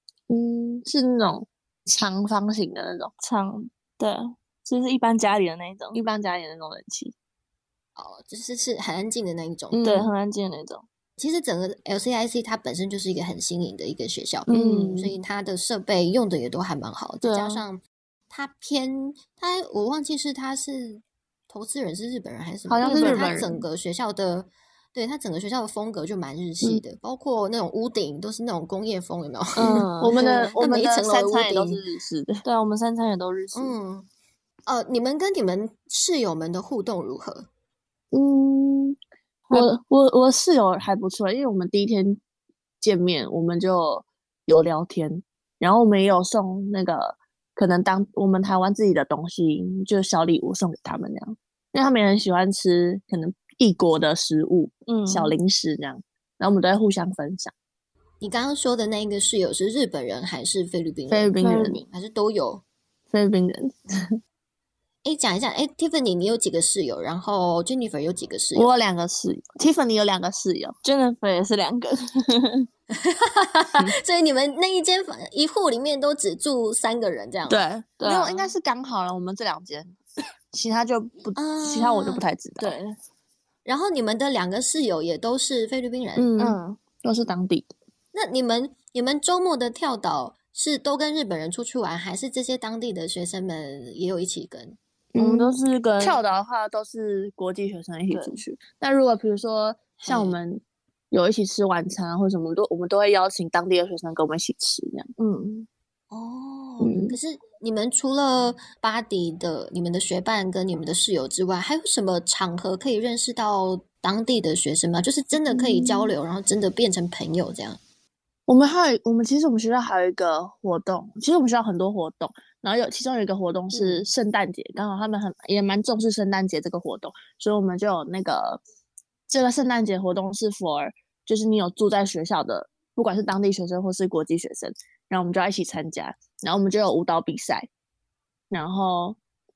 嗯，是那种长方形的那种，长对，就是一般家里的那一种，一般家里的那种冷气。哦，就是是很安静的那一种。对，嗯很安静的那种。其实整个 LCIC 它本身就是一个很新颖的一个学校，嗯所以它的设备用的也都还蛮好，再对加啊上它偏它我忘记是它是投资人是日本人还是什么，好像因是为日它本整人个学校的。对它整个学校的风格就蛮日嗯系的，包括那种屋顶都是那种工业风，有没有？嗯，我们对的我那们每一的层楼三的屋餐也都是顶日式的，对啊，我们三餐也都日 式。嗯，呃，你们跟你们室友们的互动如何？嗯，还我我我室友还不错，因为我们第一天见面，我们就有聊天，然后我们也有送那个可能当我们台湾自己的东西，就小礼物送给他们这样，因为他们也很喜欢吃可能异国的食物、嗯，小零食这样，然后我们都会互相分享。你刚刚说的那个室友是日本人还是菲律宾人？菲律宾菲律人，宾还是都有？菲律宾人，哎，讲一下，哎，Tiffany，你有几个室友？然后 Jennifer 有几个室友？我有两个室友，Tiffany 有两个室友， Jennifer 也是两个，所以你们那一间房一户里面都只住三个人这样？，对，对没有，啊应该是刚好了，我们这两间，其他就不，其他我就啊不太知道。对，然后你们的两个室友也都是菲律宾人。嗯，嗯，都是当地的。那你们你们周末的跳岛是都跟日本人出去玩，还是这些当地的学生们也有一起跟？我嗯们都是跟跳岛的话都是国际学生一起对嗯出去，但如果比如说像我嘿们有一起吃晚餐啊或什么，我们都我们都会邀请当地的学生跟我们一起吃这样。嗯，哦，嗯可是你们除了巴迪的你们的学伴跟你们的室友之外，还有什么场合可以认识到当地的学生吗？就是真的可以嗯交流，然后真的变成朋友这样？我们还有我们其实我们学校还有一个活动，其实我们学校很多活动，然后有其中有一个活动是嗯圣诞节，刚好他们很也蛮重视圣诞节这个活动，所以我们就有那个这个圣诞节活动是 for 就是你有住在学校的，不管是当地学生或是国际学生，然后我们就要一起参加，然后我们就有舞蹈比赛，然后